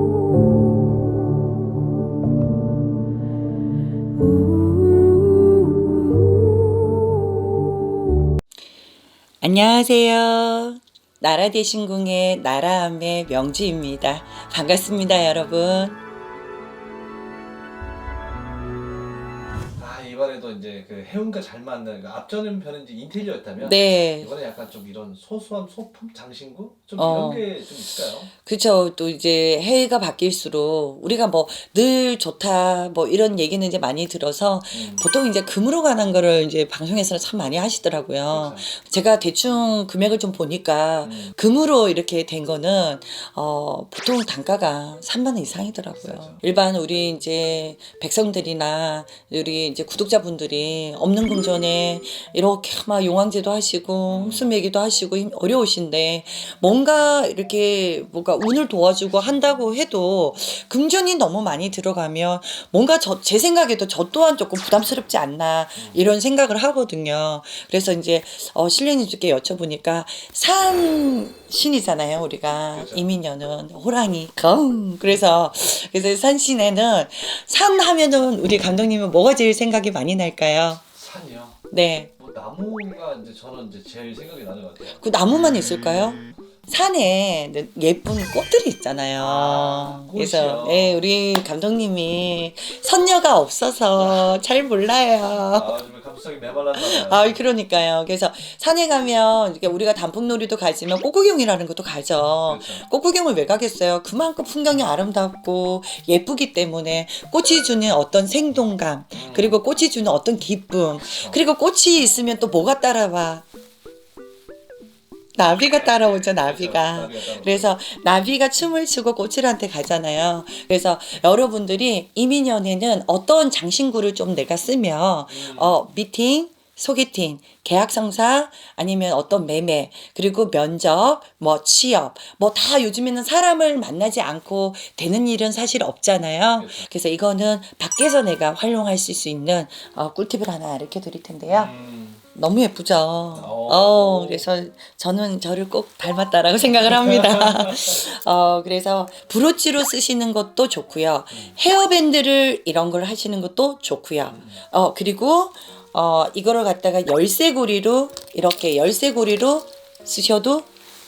안녕하세요. 나라 대신궁의 나라암의 명주입니다. 반갑습니다, 여러분. 아 이번에 도 이제 그 해운과 잘 맞는 그러니까 앞전은 편은 이제 인테리어였다면 네. 이번에 약간 좀 이런 소소한 소품 장신구 좀 어. 이런 게 좀 있을까요? 그쵸. 또 이제 해가 바뀔수록 우리가 뭐 늘 좋다 뭐 이런 얘기는 이제 많이 들어서 음. 보통 이제 금으로 관한 거를 이제 방송에서는 참 많이 하시더라고요. 그렇죠. 제가 대충 금액을 좀 보니까 음. 금으로 이렇게 된 거는 어 보통 단가가 3만 원 이상이더라고요. 비싸죠. 일반 우리 이제 백성들이나 우리 이제 구독자분들 이 없는 금전에 이렇게 막 용왕제도 하시고 흡수매기도 하시고 힘- 어려우신데 뭔가 이렇게 뭔가 운을 도와주고 한다고 해도 금전이 너무 많이 들어가면 뭔가 저, 제 생각에도 저 또한 조금 부담스럽지 않나 이런 생각을 하거든요. 그래서 이제 어, 신령님께 여쭤보니까 산 신이잖아요, 우리가 그렇죠. 이민년은 호랑이 금. 그래서 그래서 산신에는 산 하면은 우리 감독님은 뭐가 제일 생각이 많이 날까요? 산이요. 네, 뭐 나무가 이제 저는 이제 제일 생각이 나는 것 같아요. 그 나무만 있을까요? 산에 예쁜 꽃들이 있잖아요. 아, 꽃이요? 그래서 네, 우리 감독님이 선녀가 없어서 잘 몰라요. 아 정말 감수성이 메말랐나봐요. 아, 그러니까요. 그래서 산에 가면 이렇게 우리가 단풍놀이도 가지만 꽃구경이라는 것도 가죠. 그렇죠. 꽃구경을 왜 가겠어요? 그만큼 풍경이 아름답고 예쁘기 때문에 꽃이 주는 어떤 생동감, 음. 그리고 꽃이 주는 어떤 기쁨, 그리고 꽃이 있으면 또 뭐가 따라와? 나비가 따라오죠, 나비가. 그래서 나비가 춤을 추고 꽃을한테 가잖아요. 그래서 여러분들이 이민년에는 어떤 장신구를 좀 내가 쓰면 음. 어 미팅, 소개팅, 계약 성사 아니면 어떤 매매 그리고 면접, 뭐 취업 뭐 다 요즘에는 사람을 만나지 않고 되는 일은 사실 없잖아요. 그렇죠. 그래서 이거는 밖에서 내가 활용할 수 있는 어, 꿀팁을 하나 이렇게 드릴 텐데요. 음. 너무 예쁘죠. 어, 그래서 저는 저를 꼭 닮았다라고 생각을 합니다. 어, 그래서 브로치로 쓰시는 것도 좋고요. 헤어밴드를 이런 걸 하시는 것도 좋고요. 어, 그리고 어, 이거를 갖다가 열쇠고리로 이렇게 열쇠고리로 쓰셔도